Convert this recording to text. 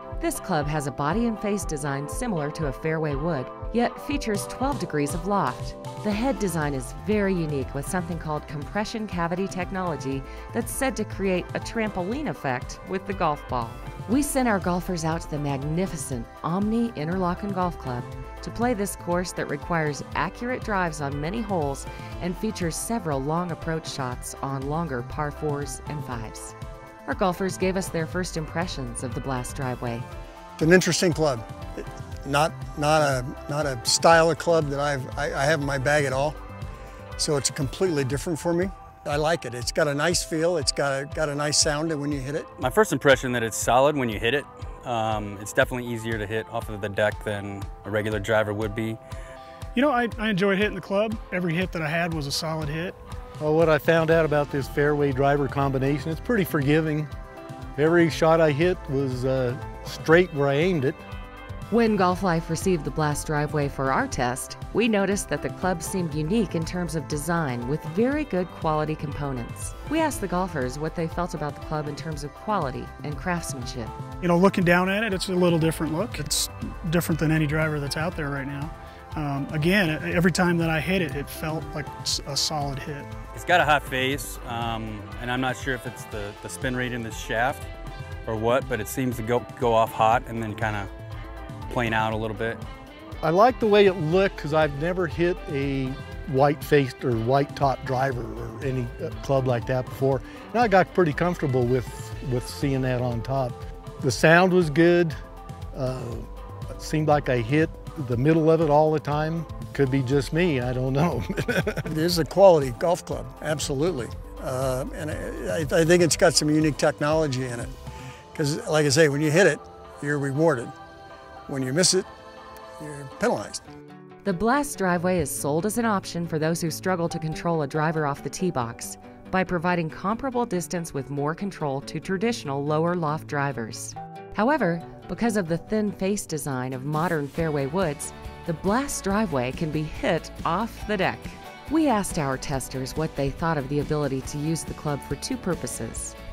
This club has a body and face design similar to a fairway wood, yet features 12 degrees of loft. The head design is very unique with something called compression cavity technology that's said to create a trampoline effect with the golf ball. We sent our golfers out to the magnificent Omni Interlocken Golf Club to play this course that requires accurate drives on many holes and features several long approach shots on longer par 4s and 5s. Our golfers gave us their first impressions of the Blast driveway. It's an interesting club. Not, not, a, not a style of club that I've, I, I have in my bag at all. So it's completely different for me. I like it. It's got a nice feel. It's got a, got a nice sound when you hit it. My first impression that it's solid when you hit it. Um, it's definitely easier to hit off of the deck than a regular driver would be. You know, I, I enjoyed hitting the club. Every hit that I had was a solid hit. Well, what I found out about this fairway driver combination, it's pretty forgiving. Every shot I hit was uh, straight where I aimed it. When Golf Life received the Blast driveway for our test, we noticed that the club seemed unique in terms of design with very good quality components. We asked the golfers what they felt about the club in terms of quality and craftsmanship. You know, looking down at it, it's a little different look. It's different than any driver that's out there right now. Um, again, every time that I hit it, it felt like a solid hit. It's got a hot face, um, and I'm not sure if it's the, the spin rate in the shaft or what, but it seems to go, go off hot and then kind of plane out a little bit. I like the way it looked because I've never hit a white-faced or white-top driver or any uh, club like that before. And I got pretty comfortable with, with seeing that on top. The sound was good. Uh, it seemed like I hit the middle of it all the time. Could be just me, I don't know. it is a quality golf club, absolutely. Uh, and I, I, think it's got some unique technology in it. Because like I say, when you hit it, you're rewarded. When you miss it, you're penalized. The Blast driveway is sold as an option for those who struggle to control a driver off the tee box by providing comparable distance with more control to traditional lower loft drivers. However, because of the thin face design of modern fairway woods, the Blast driveway can be hit off the deck. We asked our testers what they thought of the ability to use the club for two purposes.